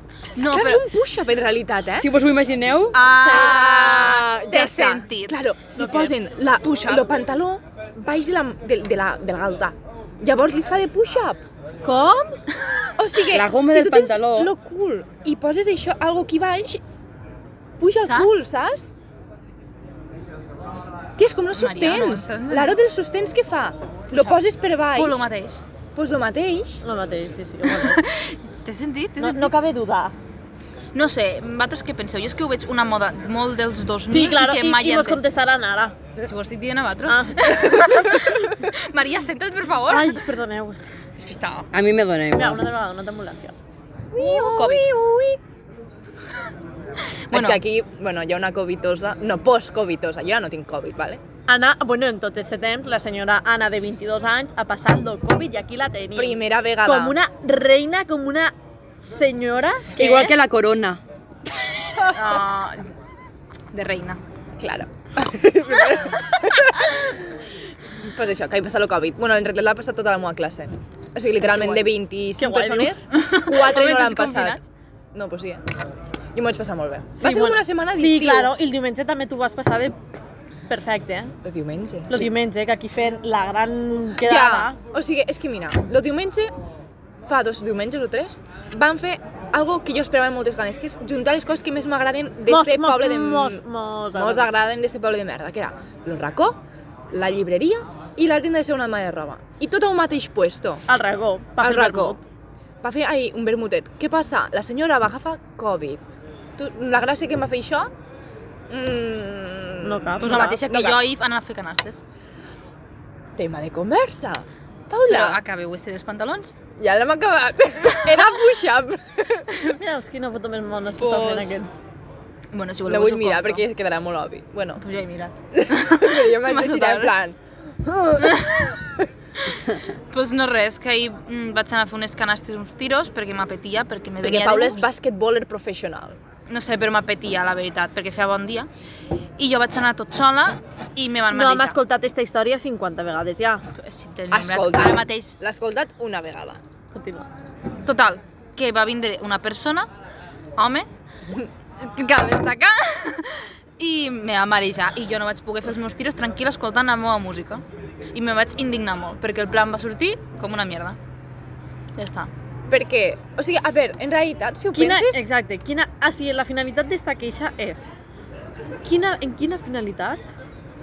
No, Clar, però... és un push-up en realitat, eh? Si vos ho imagineu, Ah, Ja té està. sentit. Claro, si posen la, el pantaló baix de la, de, de la, de la galta, llavors li fa de push-up. Com? O sigui, La goma si del tu tens pantaló. lo cul i poses això, algo aquí baix, puja el Saps? cul, saps? Tia, és com el sostén. Mariano, saps? L'aro dels sostens que fa? Lo poses per baix. Pues lo mateix. Pues lo mateix. Lo mateix, sí, sí. Bueno. Té sentit, té No, sentit. no cabe dudar. No sé, vosaltres què penseu? Jo és que ho veig una moda molt dels 2000 Sí, claro, i, i que mai i mos he entès. contestaran ara. Si ho estic dient a vosaltres. Ah. Maria, centra't, per favor. Ah. Ai, perdoneu. Despistada. a mi me dona Mira, igual. una altra vegada, una altra ambulància. Covid. Bueno. És que aquí, bueno, hi ha una covitosa, no, post-covitosa, jo ja no tinc Covid, vale? Anna, bueno, en tot aquest temps, la senyora Anna de 22 anys ha passat el Covid i aquí la tenim. Primera vegada. Com una reina, com una senyora. Que... Igual que la corona. Ah, de reina. Claro. pues això, que ha passat el Covid. Bueno, en realitat l'ha passat tota la meva classe. O sigui, literalment de 25 Que guai, persones, 4 Home, no l'han passat. tots confinats? No, pues sí, eh? I m'ho vaig passar molt bé. Va ser com una setmana Sí, d'estiu. claro, i el diumenge també tu vas passar de perfecte, eh? El diumenge. El diumenge, que aquí fent la gran Ja, quedada. o sigui, és que mira, el diumenge, fa dos diumenges o tres, van fer algo que jo esperava amb moltes ganes, que és juntar les coses que més m'agraden Mos, d'este mos, poble de... mos, mos mos agraden d'este poble de merda, que era el racó, la llibreria i la tenda de segona mà de roba. I tot a un mateix puesto. El racó. va al fer racó. vermut. Va fer ahir un vermutet. Què passa? La senyora va agafar Covid. Tu, la gràcia que em va fer això... Mm, No cap. Pues la Va, mateixa no que cap. jo i anar a fer canastes. Tema de conversa. Però Paula, acabeu este dels pantalons. ja l'hem acabat. Era push-up. Mira, els quina foto més mona Pues- s'estan fent aquests. Bueno, si voleu Lo us vull ho mirar compto. perquè quedarà molt obvi. Bueno, Pues ja he mirat. però jo m'haig M'ha de girar sotat. en plan... pues no res, que ahir mm, vaig anar a fer unes canastes, uns tiros, perquè m'apetia, perquè me Perquè venia Paula de és gust. basquetballer professional. No sé, però m'apetia, la veritat, perquè feia bon dia. I jo vaig anar tot sola i me van No, hem marejar. escoltat aquesta història 50 vegades ja. Si tenim Escolta, ara mateix l'ha escoltat una vegada. Continua. Total, que va vindre una persona, home, cal destacar, i me va marejar. I jo no vaig poder fer els meus tiros tranquil escoltant la meva música. I me vaig indignar molt, perquè el plan va sortir com una mierda. Ja està. Perquè, o sigui, a veure, en realitat, si ho Quina, penses... exacte, quina, ah, sí, la finalitat d'esta queixa és quina, en quina finalitat